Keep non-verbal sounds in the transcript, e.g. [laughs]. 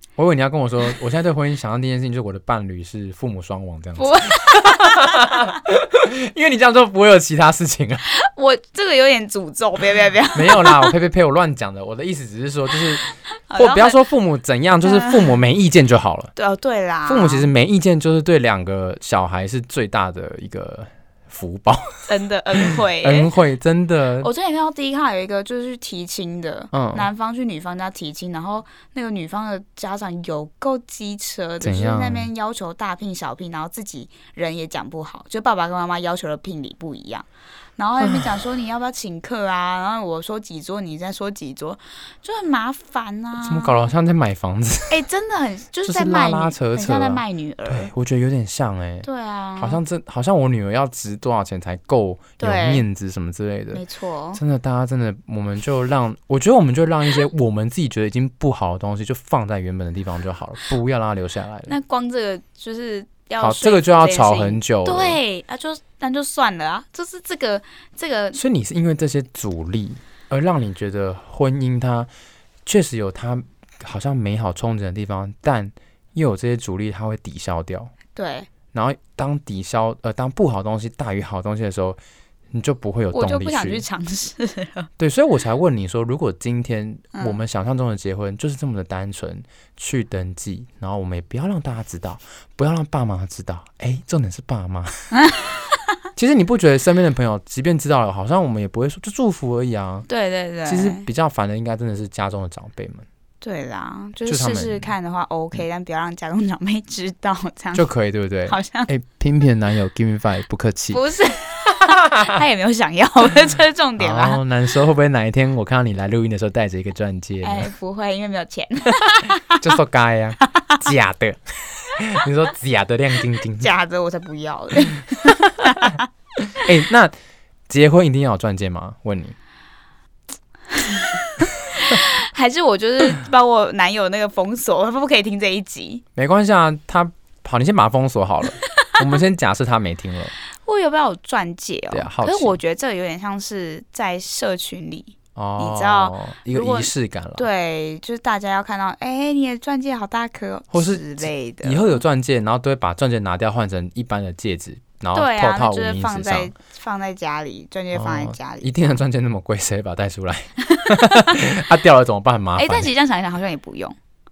我以为你要跟我说， [laughs] 我现在对婚姻想象第一件事情就是我的伴侣是父母双亡这 [laughs] 样子 [laughs] 不，因为你这样做不会有其他事情 [laughs] 啊。我这个有点诅咒，不要不要不 [laughs] 要，没有啦，我呸呸呸，我乱讲的。我的意思只是说，就是好嗯哦或不要。说父母怎样，就是父母没意见就好了。对哦，对啦，父母其实没意见，就是对两个小孩是最大的一个福 [laughs] 报真的恩惠耶、 [laughs] 恩惠，真的。我之前看到第一看有一个就是去提亲的，嗯男方去女方家提亲，然后那个女方的家长有够机车的，就怎是样那边要求大聘小聘，然后自己人也讲不好，就爸爸跟妈妈要求的聘礼不一样。然后那边讲说你要不要请客啊，然后我说几桌，你再说几桌，就很麻烦呐、怎么搞得好像在买房子？哎、真的很就是就是在卖女，拉拉扯扯啊很像在卖女对儿。， [laughs] 我觉得有点像哎、对啊，好像这好像我女儿要值多少钱才够有对面子什么之类的。没错，真的，大家真的，我们就让，我觉得我们就让一些我们自己觉得已经不好的东西，就放在原本的地方就好了，不要让它留下来了。那光这个就是要好，说这个服就要件吵事情很久。，对啊就，那就算了啊，就是这个这个所以你是因为这些阻力，而让你觉得婚姻它确实有它好像美好憧憬的地方，但又有这些阻力，它会抵消掉。对，然后当抵消呃，当不好东西大于好东西的时候，你就不会有我就动不力想去尝试。 [laughs] 对，所以我才问你说，如果今天嗯我们想象中的结婚就是这么的单纯，去登记，然后我们也不要让大家知道，不要让爸妈知道。哎，重点是 [laughs] 爸妈。其实你不觉得身边的朋友，即便知道了，好像我们也不会说就祝福而已啊。对对对，其实比较烦的，应该真的是家中的长辈们对啦，就是就他试们嗯试看的话 OK，但不要让家中长辈知道，这样就可以，对不对？啊 [laughs] 好像哎，偏偏男友 give me five，不客气。 [laughs] 不是，他也没有想要，这是重点然啦。后男生会不会哪一天我看到你来录音的时候带着一个钻戒呢？哎，不会，因为没有钱，就说该呀、假的。 [laughs] 你说假的亮晶晶，假的我才不要 [laughs] 嘞。哎、那结婚一定要有钻戒吗？问你，还是我就是把我男友那个封锁，他不可以听这一集。没关系啊。他好，你先把它封锁好 [laughs] 了。我们先假设他没听了，我有不要有钻戒哦？对啊好可是奇我觉得这个有点像是在社群里哦，你知道一个如果仪式感了。，对，就是大家要看到，哎、你的钻戒好大颗、哦，或是之类的。以后有钻戒，然后都会把钻戒拿掉，换成一般的戒指，然后对套啊，那套无就是名放指上在。放在家里，钻戒放在家 [laughs] 一里。定的钻戒那么贵，谁会把它带出 [laughs] 来？啊，掉了怎么办？很麻哎、烦。但其实这样想一想，好像也不用，嗯